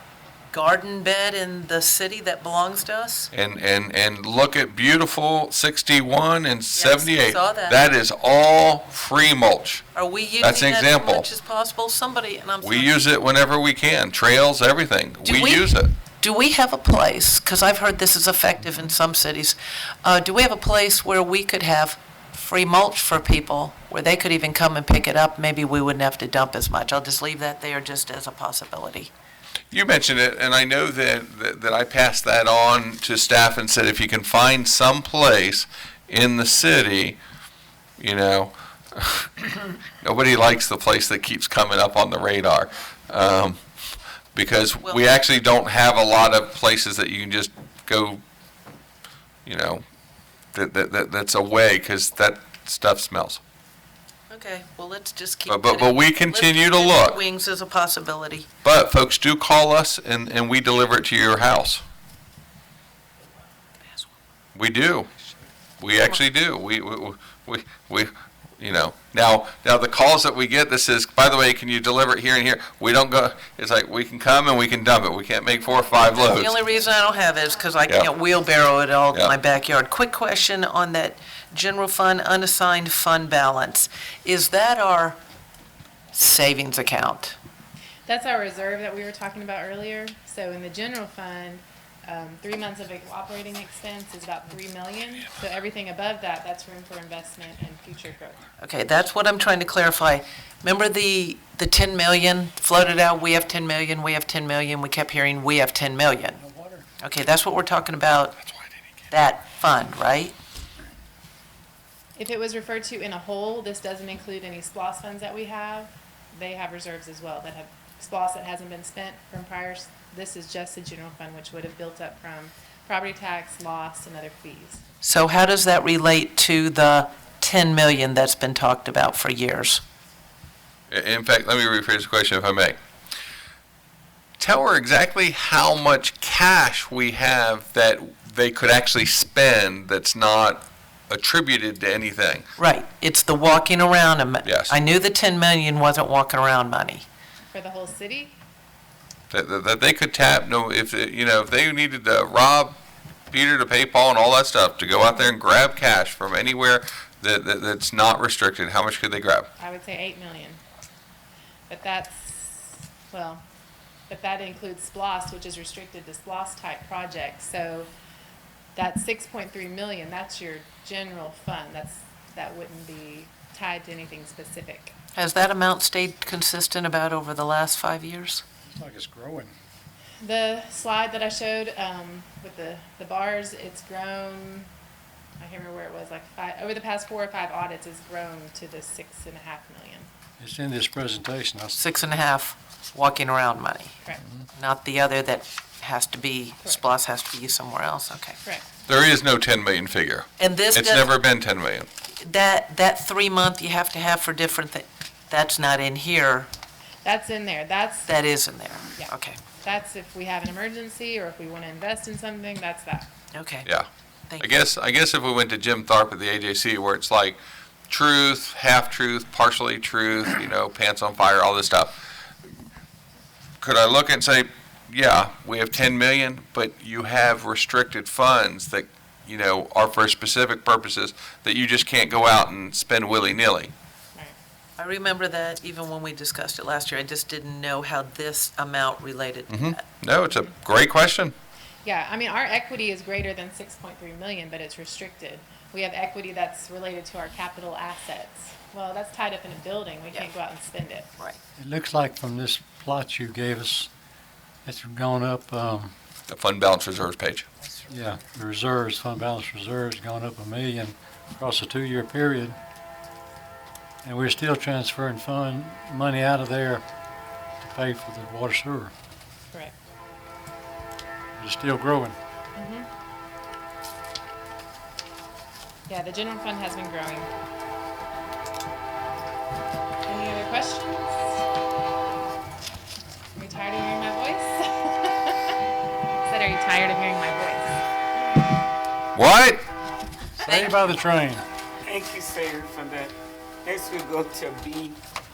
garden bed in the city that belongs to us? And, and, and look at beautiful 61 and 78. saw that. That is all free mulch. Are we using That's an that as example. much as possible? Somebody, and I'm We sorry. use it whenever we can, trails, everything. Mm-hmm. Do We we- use it. Do we have a place, because I've heard this is effective in some cities, uh, do we have a place where we could have free mulch for people, where they could even come and pick it up? Maybe we wouldn't have to dump as much. I'll just leave that there just as a possibility. You mentioned it, and I know that, that, that I passed that on to staff and said, if you can find some place in the city, you know, nobody likes the place that keeps coming up on the radar. Um, because we Well- actually don't have a lot of places that you can just go, you know, that, that, that, that's away, cause that stuff smells. Okay, well, let's just keep. But, but, but we continue to look. Wings as a possibility. But folks do call us and, and we deliver it to your house. We do. We actually do. We, we, we, we, you know, now, now the calls that we get, this is, by the way, can you deliver it here and here? We don't go, it's like, we can come and we can dump it. We can't make four or five The loads. only reason I don't have it is because I Yeah. can't wheelbarrow it all in Yeah. my backyard. Quick question on that general fund unassigned fund balance. Is that our savings account? That's our reserve that we were talking about earlier. So in the general fund, um, three months of operating expense is about three million. So everything above that, that's room for investment and future growth. Okay, that's what I'm trying to clarify. Remember the, the 10 million floated out, we have 10 million, we have 10 million, we kept hearing, we have 10 million? Okay, that's what we're talking about, that fund, right? If it was referred to in a whole, this doesn't include any SPOS funds that we have. They have reserves as well that have, SPOS that hasn't been spent from prior, s- this is just the general fund, which would have built up from property tax, loss, and other fees. So how does that relate to the 10 million that's been talked about for years? In fact, let me rephrase the question if I may. Tell her exactly how much cash we have that they could actually spend that's not attributed to anything. Right, it's the walking around. am- Yes. I knew the 10 million wasn't walking around money. For the whole city, that, that, that they could tap. No, if it- you know if they needed to rob Peter to pay Paul and all that stuff to go out there and grab cash from anywhere that, that that's not restricted, how much could they grab? I would say eight million. But that's, well, but that includes SPOS, which is restricted to SPOS-type projects, so that's six point three million, that's your general fund, that's, that wouldn't be tied to anything specific. Has that amount stayed consistent about over the last five years? It's like it's growing. The slide that I showed, um, with the, the bars, it's grown, I can't remember where it was, like five, over the past four or five audits, it's grown to the six and a half million, It's in this presentation. I s- Six and a half walking around money, correct, not the other that has to be, SPOS has to be somewhere else, okay. correct. There is no 10 million figure. And this, It's does- never been 10 million. that, that three month you have to have for different, thi- that's not in here, That's in there, that's that is in there? Yeah. Okay, That's if we have an emergency or if we want to invest in something, that's that. okay. Yeah. Thank I you. guess I guess if we went to Jim Tharp at the AJC where it's like truth, half truth, partially truth, you know, pants on fire, all this stuff. Could I look and say, yeah, we have ten million, but you have restricted funds that, you know, are for specific purposes that you just can't go out and spend willy-nilly. I remember that even when we discussed it last year, I just didn't know how this amount related to Mm-hmm. that. No, it's a great question. Yeah, I mean, our equity is greater than six point three million, but it's restricted. We have equity that's related to our capital assets. Well, that's tied up in a building. We can't go out and spend it. Right. It looks like from this plot you gave us, it's gone up, um, The fund balance reserves page. yeah, the reserves, fund balance reserves gone up a million across a two-year period. And we're still transferring fund, money out of there to pay for the water sewer. Correct. It's still growing. Yeah, the general fund has been growing. Any other questions? Are you tired of hearing my voice? I Said, are you tired of hearing my voice? What? Stay by the train. Thank you, sir, for that. Next we go to B,